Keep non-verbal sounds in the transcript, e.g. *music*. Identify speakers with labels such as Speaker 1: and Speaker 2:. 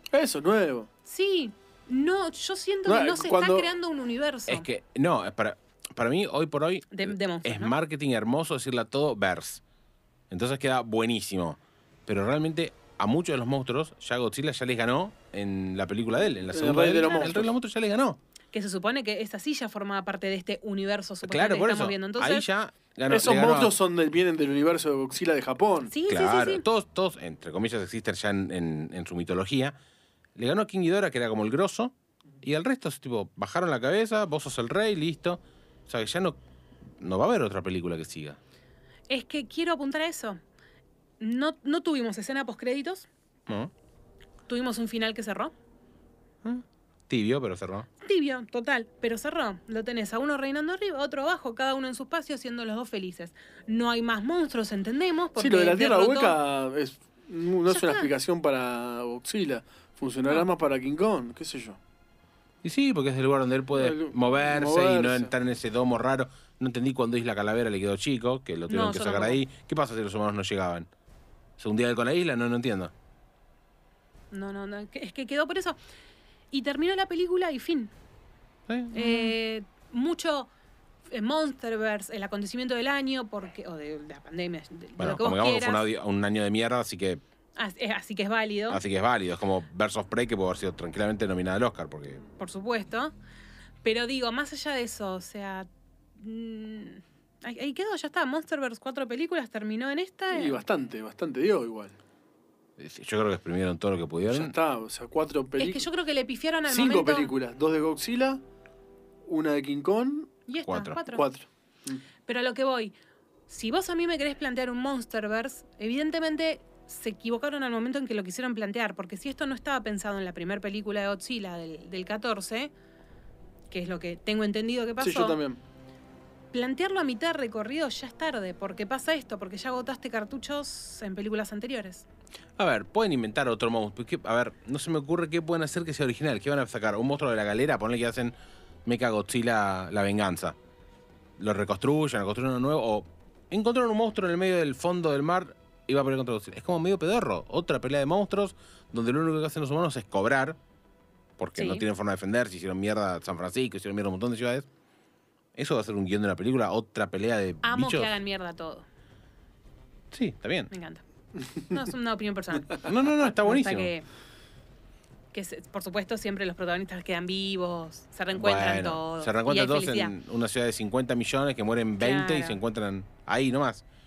Speaker 1: Eso, nuevo.
Speaker 2: sí, no, yo siento
Speaker 1: No,
Speaker 2: que no se
Speaker 1: cuando-
Speaker 2: está creando un universo
Speaker 3: es que no, es para para mí hoy por hoy
Speaker 2: de, de monstruos,
Speaker 3: es
Speaker 2: ¿no?
Speaker 3: marketing hermoso decirle a todo verse. Entonces queda buenísimo. Pero realmente a muchos de los monstruos ya Godzilla ya les ganó en la película de él, en la
Speaker 1: El
Speaker 3: segunda
Speaker 1: Rey
Speaker 3: él,
Speaker 1: de los
Speaker 3: El Rey de los Monstruos ya les ganó.
Speaker 2: Que se supone que esa silla formaba parte de este universo supuestamente
Speaker 3: Claro, por
Speaker 2: que
Speaker 3: eso.
Speaker 2: estamos viendo. Entonces,
Speaker 3: Ahí ya ganó.
Speaker 1: Esos
Speaker 3: le ganó a-
Speaker 1: monstruos son del, vienen del universo de Godzilla de Japón.
Speaker 2: sí,
Speaker 3: Claro,
Speaker 2: sí, sí, sí.
Speaker 3: todos, todos, entre comillas, existen ya en, en- en su mitología. Le ganó a King Ghidorah, que era como el grosso, y al resto, es tipo, bajaron la cabeza, vos sos el rey, listo. O sea, que ya no, no va a haber otra película que siga.
Speaker 2: Es que quiero apuntar a eso. No, no tuvimos escena postcréditos,
Speaker 3: ¿No?
Speaker 2: tuvimos un final que cerró.
Speaker 3: Tibio, pero cerró.
Speaker 2: Tibio, total, pero cerró. Lo tenés a uno reinando arriba, a otro abajo, cada uno en su espacio, siendo los dos felices. No hay más monstruos, entendemos. Porque
Speaker 1: Sí, lo de la Tierra
Speaker 2: derrotó-
Speaker 1: Hueca es, no
Speaker 2: Ya
Speaker 1: es una
Speaker 2: está. Ah.
Speaker 1: explicación para Godzilla. Funcionará
Speaker 2: No.
Speaker 1: más para King Kong, qué sé yo.
Speaker 3: Y sí, porque es el lugar donde él puede
Speaker 1: El-
Speaker 3: moverse, y no
Speaker 1: moverse.
Speaker 3: entrar en ese domo raro. No entendí cuando Isla Calavera le quedó chico, que lo tuvieron
Speaker 2: No,
Speaker 3: que
Speaker 2: yo
Speaker 3: sacar
Speaker 2: tampoco.
Speaker 3: ahí. ¿Qué pasa si los humanos no llegaban? ¿Se hundía él con la isla? No, no entiendo.
Speaker 2: No, no, no. que- Es que quedó por eso. Y terminó la película y fin.
Speaker 3: ¿Sí?
Speaker 2: Eh, mucho eh, Monsterverse, el acontecimiento del año, porque o de, de la pandemia, de- de
Speaker 3: bueno,
Speaker 2: lo que vos
Speaker 3: convengamos que fue un,
Speaker 2: quieras.
Speaker 3: audio- un año de mierda, así que
Speaker 2: As- eh, Así, que es válido,
Speaker 3: Así que es válido, es como Versus of Prey que pudo haber sido tranquilamente nominada al Oscar, porque
Speaker 2: por supuesto. Pero digo, más allá de eso, o sea, mm, Ahí, ahí quedó, ya está. Monsterverse, cuatro películas, terminó en esta.
Speaker 1: Y bastante, bastante dio igual.
Speaker 3: Yo creo que exprimieron todo lo que
Speaker 1: Ya
Speaker 3: pudieron.
Speaker 1: está, o sea, cuatro
Speaker 2: es que
Speaker 1: películas.
Speaker 2: yo creo que le pifiaron al
Speaker 1: Cinco
Speaker 2: momento.
Speaker 1: películas, dos de Godzilla, una de King Kong,
Speaker 2: Y esta,
Speaker 3: Cuatro.
Speaker 2: cuatro.
Speaker 1: cuatro.
Speaker 2: Pero a lo que voy, si vos a mí me querés plantear un Monsterverse, evidentemente se equivocaron al momento en que lo quisieron plantear, porque si esto no estaba pensado en la primera película de Godzilla del, del 14, que es lo que tengo entendido que pasó,
Speaker 1: Sí, yo también.
Speaker 2: plantearlo a mitad de recorrido ya es tarde, porque pasa esto, porque ya agotaste cartuchos en películas anteriores.
Speaker 3: A ver, pueden inventar otro monstruo. ¿Qué- A ver, no se me ocurre qué pueden hacer que sea original. ¿Qué van a sacar? ¿Un monstruo de la galera? Ponle que hacen Mecha Godzilla la venganza. Lo reconstruyen, lo construyen uno nuevo. O encontraron un monstruo en el medio del fondo del mar y va a pelear contra Godzilla. Es como medio pedorro. Otra pelea de monstruos donde lo único que hacen los humanos es cobrar. Porque
Speaker 2: Sí.
Speaker 3: no tienen forma de defenderse. Hicieron mierda a San Francisco, hicieron mierda a un montón de ciudades. Eso va a ser un guión de una película. Otra pelea de
Speaker 2: Amo
Speaker 3: bichos.
Speaker 2: que hagan mierda todo.
Speaker 3: Sí, está bien.
Speaker 2: Me encanta. No, es una opinión personal.
Speaker 3: No, no, no, *laughs* está
Speaker 2: Me gusta
Speaker 3: buenísimo.
Speaker 2: Que, que se- por supuesto, siempre los protagonistas quedan vivos, se reencuentran
Speaker 3: Bueno,
Speaker 2: todos.
Speaker 3: Se
Speaker 2: y
Speaker 3: reencuentran
Speaker 2: hay
Speaker 3: todos
Speaker 2: felicidad.
Speaker 3: en una ciudad de 50 millones que mueren 20 y
Speaker 2: Claro.
Speaker 3: se encuentran ahí nomás.